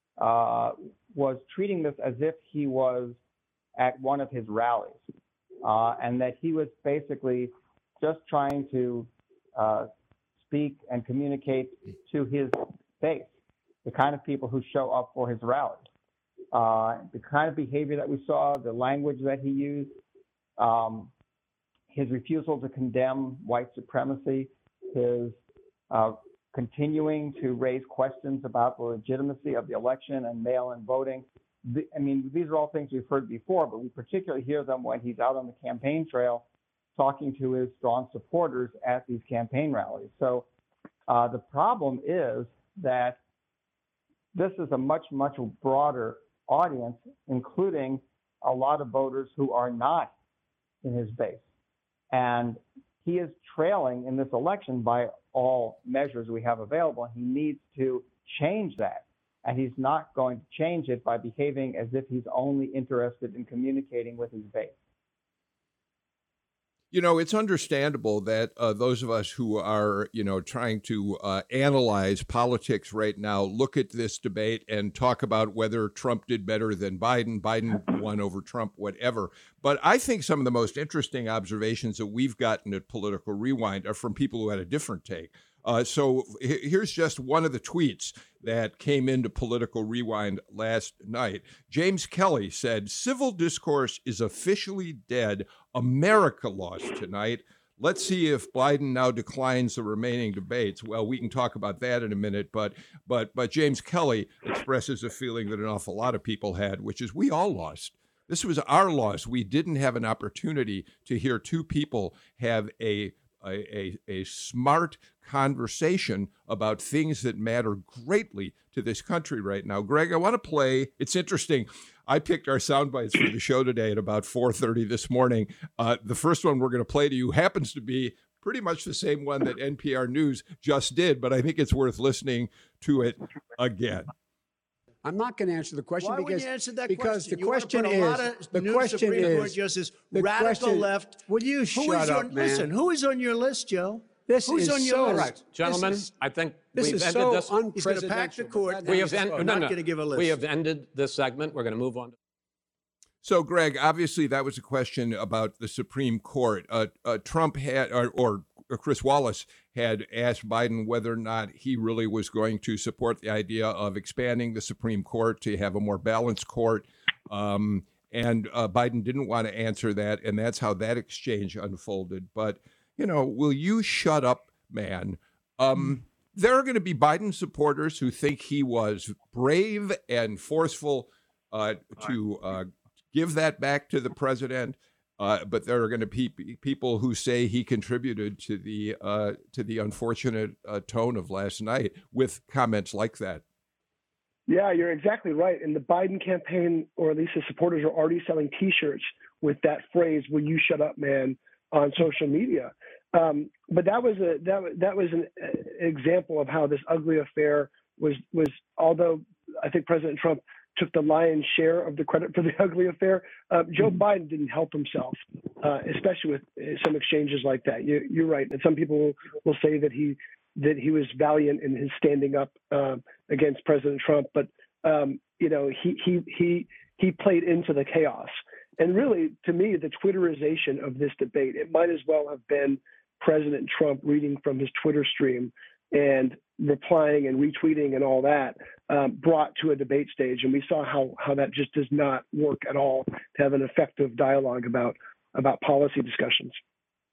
uh, was treating this as if he was at one of his rallies, uh, and that he was basically just trying to uh, speak and communicate to his base, the kind of people who show up for his rallies. Uh, the kind of behavior that we saw, the language that he used, um, his refusal to condemn white supremacy, his uh, continuing to raise questions about the legitimacy of the election and mail-in voting. The, I mean, these are all things we've heard before, but we particularly hear them when he's out on the campaign trail talking to his strong supporters at these campaign rallies. So uh, the problem is that this is a much, much broader audience, including a lot of voters who are not in his base. And he is trailing in this election by all measures we have available. He needs to change that. And he's not going to change it by behaving as if he's only interested in communicating with his base. You know, it's understandable that uh, those of us who are, you know, trying to uh, analyze politics right now look at this debate and talk about whether Trump did better than Biden, Biden won over Trump, whatever. But I think some of the most interesting observations that we've gotten at Political Rewind are from people who had a different take. Uh, so here's just one of the tweets that came into Political Rewind last night. James Kelly said, Civil discourse is officially dead. America lost tonight. Let's see if Biden now declines the remaining debates. Well, we can talk about that in a minute, but but but James Kelly expresses a feeling that an awful lot of people had, which is we all lost. This was our loss. We didn't have an opportunity to hear two people have a a, a, a, smart conversation about things that matter greatly to this country right now. Greg, I want to play. It's interesting. I picked our sound bites for the show today at about 4:30 this morning. Uh, the first one we're going to play to you happens to be pretty much the same one that NPR News just did, but I think it's worth listening to it again. I'm not going to answer the question Why because, you answer that because question? the question is the question Supreme is Court justice, the radical question, left. Will you who shut up, on, man? Listen, who is on your list, Joe? This Who's is on your so list? right, gentlemen. Is, I think this we've is ended so this. He's going to pack the court. We have en- We're no, not going to give a list. We have ended this segment. We're going to move on. So, Greg, obviously that was a question about the Supreme Court. Uh, uh, Trump had, or, or Chris Wallace had asked Biden whether or not he really was going to support the idea of expanding the Supreme Court to have a more balanced court. Um, and uh, Biden didn't want to answer that, and that's how that exchange unfolded. But you know, will you shut up, man? Um, there are going to be Biden supporters who think he was brave and forceful uh, to uh, give that back to the president. Uh, but there are going to be people who say he contributed to the uh, to the unfortunate uh, tone of last night with comments like that. Yeah, you're exactly right. And the Biden campaign, or at least his supporters, are already selling T-shirts with that phrase "Will you shut up, man?" on social media. Um, but that was a that that was an uh, example of how this ugly affair was was. Although I think President Trump took the lion's share of the credit for the ugly affair, uh, Joe mm-hmm. Biden didn't help himself, uh, especially with uh, some exchanges like that. You, are right, and some people will say that he that he was valiant in his standing up uh, against President Trump, but um, you know he he he he played into the chaos. And really, to me, the Twitterization of this debate, it might as well have been President Trump reading from his Twitter stream and replying and retweeting and all that um, brought to a debate stage. And we saw how how that just does not work at all to have an effective dialogue about about policy discussions.